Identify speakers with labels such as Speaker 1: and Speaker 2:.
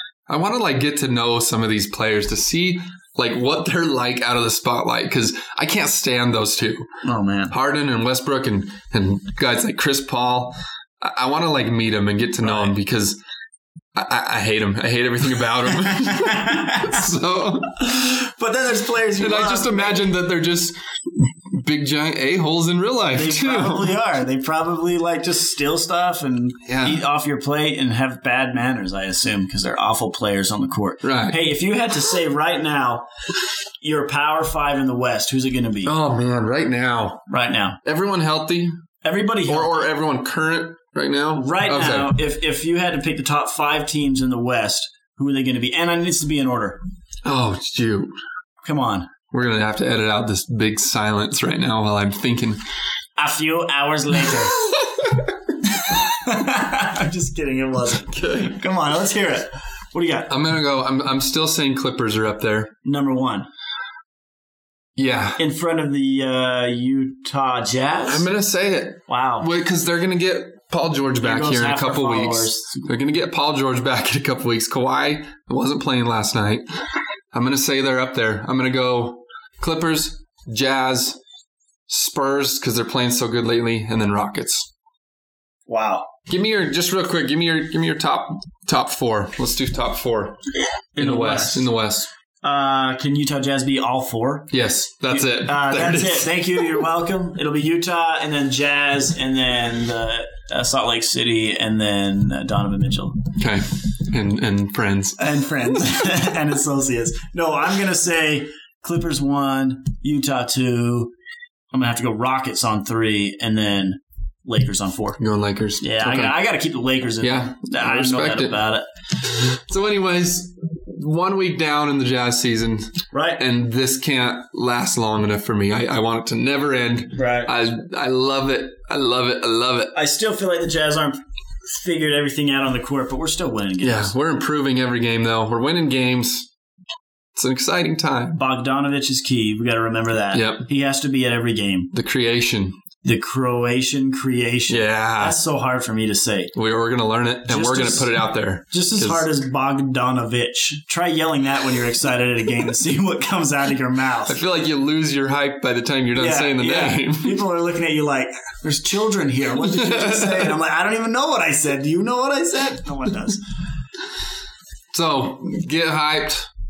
Speaker 1: I want to like get to know some of these players to see like what they're like out of the spotlight because I can't stand those two.
Speaker 2: Oh man.
Speaker 1: Harden and Westbrook and, and guys like Chris Paul. I, I want to like meet him and get to know him because I, I, I hate him. I hate everything about him. so,
Speaker 2: but then there's players you
Speaker 1: and I
Speaker 2: love.
Speaker 1: just imagine that they're just big giant a holes in real life
Speaker 2: They
Speaker 1: too.
Speaker 2: probably are. They probably like just steal stuff and
Speaker 1: Yeah.
Speaker 2: eat off your plate and have bad manners, I assume, because they're awful players on the court.
Speaker 1: Right.
Speaker 2: Hey, if you had to say right now, you're a power five in the West, who's it going to be
Speaker 1: Oh man, right now
Speaker 2: right now?
Speaker 1: everyone healthy
Speaker 2: Everybody,
Speaker 1: or or everyone current right now.
Speaker 2: right
Speaker 1: I was like,
Speaker 2: now, if, if you had to pick the top five teams in the West, who are they going to be? And it needs to be in order.
Speaker 1: oh shoot,
Speaker 2: Come on.
Speaker 1: we're gonna have to edit out this big silence right now while I'm thinking.
Speaker 2: A few hours later. I'm just kidding. It wasn't.
Speaker 1: Okay.
Speaker 2: Come on, let's hear it. What do you got?
Speaker 1: I'm gonna go. I'm I'm still saying Clippers are up there.
Speaker 2: Number one.
Speaker 1: Yeah,
Speaker 2: in front of the uh, Utah Jazz.
Speaker 1: I'm gonna say it
Speaker 2: wow.
Speaker 1: because they're gonna get Paul George back
Speaker 2: goes
Speaker 1: here in a
Speaker 2: half our
Speaker 1: couple weeks.
Speaker 2: followers.
Speaker 1: They're gonna get Paul George back in a couple weeks. Kawhi wasn't playing last night. I'm gonna say they're up there. I'm gonna go Clippers, Jazz, Spurs because they're playing so good lately, and then Rockets.
Speaker 2: Wow.
Speaker 1: Give me your just real quick. Give me your give me your top top four. Let's do top four
Speaker 2: In, the, West.
Speaker 1: In the West,
Speaker 2: uh, can Utah Jazz be all four?
Speaker 1: yes, that's it.
Speaker 2: Uh,
Speaker 1: There
Speaker 2: that's it.
Speaker 1: is.
Speaker 2: Thank you. You're welcome. It'll be Utah and then Jazz and then uh, uh, Salt Lake City and then uh, Donovan Mitchell
Speaker 1: Okay, and and friends.
Speaker 2: and friends and associates. No, I'm going to say Clippers one, Utah two. I'm going to have to go Rockets on three and then Lakers on four.
Speaker 1: Going Lakers.
Speaker 2: Yeah,
Speaker 1: Okay.
Speaker 2: I, I got to keep the Lakers in.
Speaker 1: Yeah,
Speaker 2: there.
Speaker 1: I
Speaker 2: I, don't know
Speaker 1: respect
Speaker 2: that
Speaker 1: it.
Speaker 2: about it.
Speaker 1: So, anyways, one week down in the jazz season,
Speaker 2: Right.
Speaker 1: and this can't last long enough for me. I, I want it to never end.
Speaker 2: Right. I,
Speaker 1: I I love it. I love it. I love it.
Speaker 2: still feel like the Jazz aren't figured everything out on the court, but we're still winning games.
Speaker 1: Yeah, we're improving every game though. We're winning games. It's an exciting time.
Speaker 2: Bogdanovich is key. We got to remember that.
Speaker 1: Yep.
Speaker 2: He has to be at every game.
Speaker 1: The creation.
Speaker 2: The Croatian creation.
Speaker 1: Yeah.
Speaker 2: That's so hard for me to say.
Speaker 1: We, we're going to learn it and
Speaker 2: Just
Speaker 1: we're going to
Speaker 2: as-
Speaker 1: put it out there.
Speaker 2: Just as
Speaker 1: 'Cause-
Speaker 2: hard as Bogdanovich. Try yelling that when you're excited at a game and see what comes out of your mouth.
Speaker 1: I feel like you lose your hype by the time you're done saying the
Speaker 2: yeah.
Speaker 1: name.
Speaker 2: People are looking at you like, there's children here. What did you just say? And I'm like, I don't even know what I said. Do you know what I said? No one does.
Speaker 1: So get hyped.